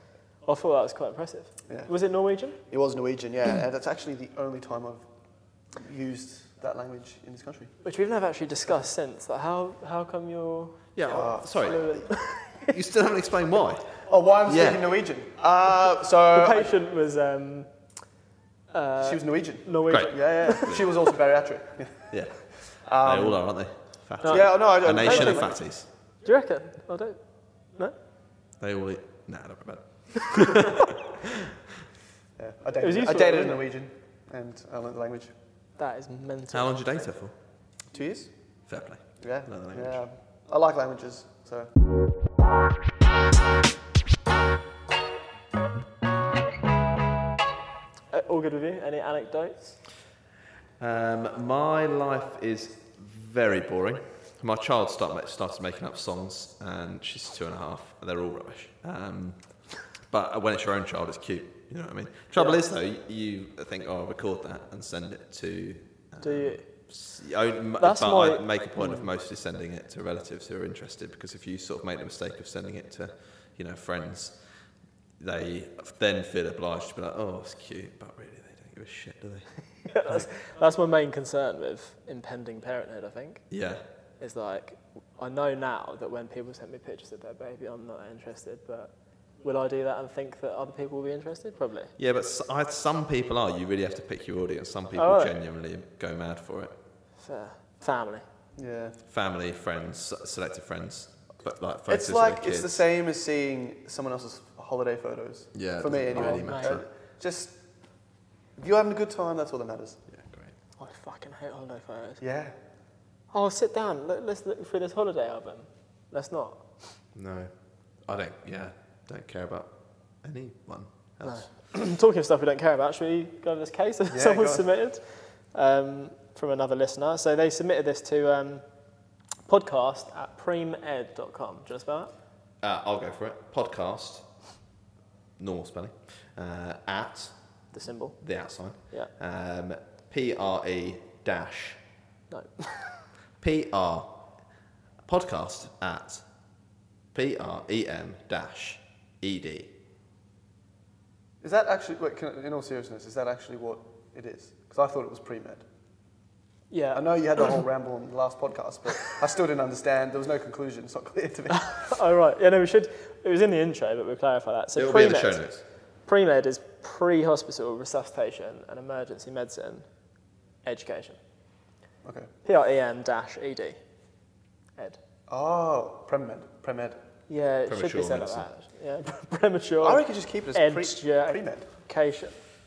I thought that was quite impressive. Yeah. Was it Norwegian? It was Norwegian, yeah, and that's actually the only time I've used that language in this country. Which we've never actually discussed since. Like how, how come you're Yeah. Ah, uh, sorry, fluent? you still haven't explained why. Oh, why I'm Yeah. speaking Norwegian? Uh, the so patient was um, she was Norwegian. Norwegian. Great. Yeah, yeah. she was also bariatric. Yeah. they all are, aren't they? Fatties. Um, Yeah, no, I A don't. nation of I don't- fatties. Do you reckon? I don't. No? They all eat Nah, I don't remember. Yeah, I It was dated, I useful, dated a wasn't it? Norwegian and I learned the language. That is mental. How long did you date her for? Two years? Fair play. Yeah. Learn the language. Yeah. I like languages, so. Uh, All good with you? Any anecdotes? Um, my life is very boring. My child start, ma- started making up songs, and she's two and a half. And they're all rubbish. Um, but when it's your own child, it's cute. You know what I mean? Trouble is, though, you, you think, "Oh, I'll record that and send it to." Um, Do you? s- I, m- That's but I my- make a point of mostly sending it to relatives who are interested because if you sort of make the mistake of sending it to, you know, friends, they then feel obliged to be like, "Oh, it's cute," but really, they don't give a shit, do they? that's, that's my main concern with impending parenthood, I think. Yeah. Is like, I know now that when people send me pictures of their baby, I'm not interested, but will I do that and think that other people will be interested? Probably. Yeah, but s I some people are. You really have to pick your audience. Some people Oh, right. genuinely go mad for it. Fair. Family. Yeah. Family, friends, s- selected friends, but like photos It's of like their it's the kids. same as seeing someone else's holiday photos. Yeah, it For me, doesn't anyway. really matter. Uh, Just if you're having a good time, that's all that matters. Yeah, great. I fucking hate holiday photos. Yeah. Oh, sit down. Let, let's look through this holiday album. Let's not. No, I don't. Yeah, don't care about anyone else. Talking of stuff we don't care about, should we go over this case that Yeah, someone go on. submitted um, from another listener? So they submitted this to um, podcast at premed.com. Do you spell that? Uh, I'll go for it. Podcast, normal spelling, uh, at The symbol? the outside. Yeah. Um, P R E dash No. P R podcast at P R E M dash E D. Is that actually? Wait, can, in all seriousness, is that actually what it is? Because I thought it was pre med. yeah. I know you had the whole ramble on the last podcast, but I still didn't understand. There was no conclusion. It's not clear to me. oh, right. Yeah, no, we should. It was in the intro, but we'll clarify that. So It'll pre-med, be in the show notes. Pre-med is pre-hospital resuscitation and emergency medicine education. E Okay. P-R-E-M-dash-E-D. Ed. Oh, pre med. Pre med. Yeah, it should be Premature said medicine. like that. Yeah, premature. I reckon just keep it as pre pre med. Education.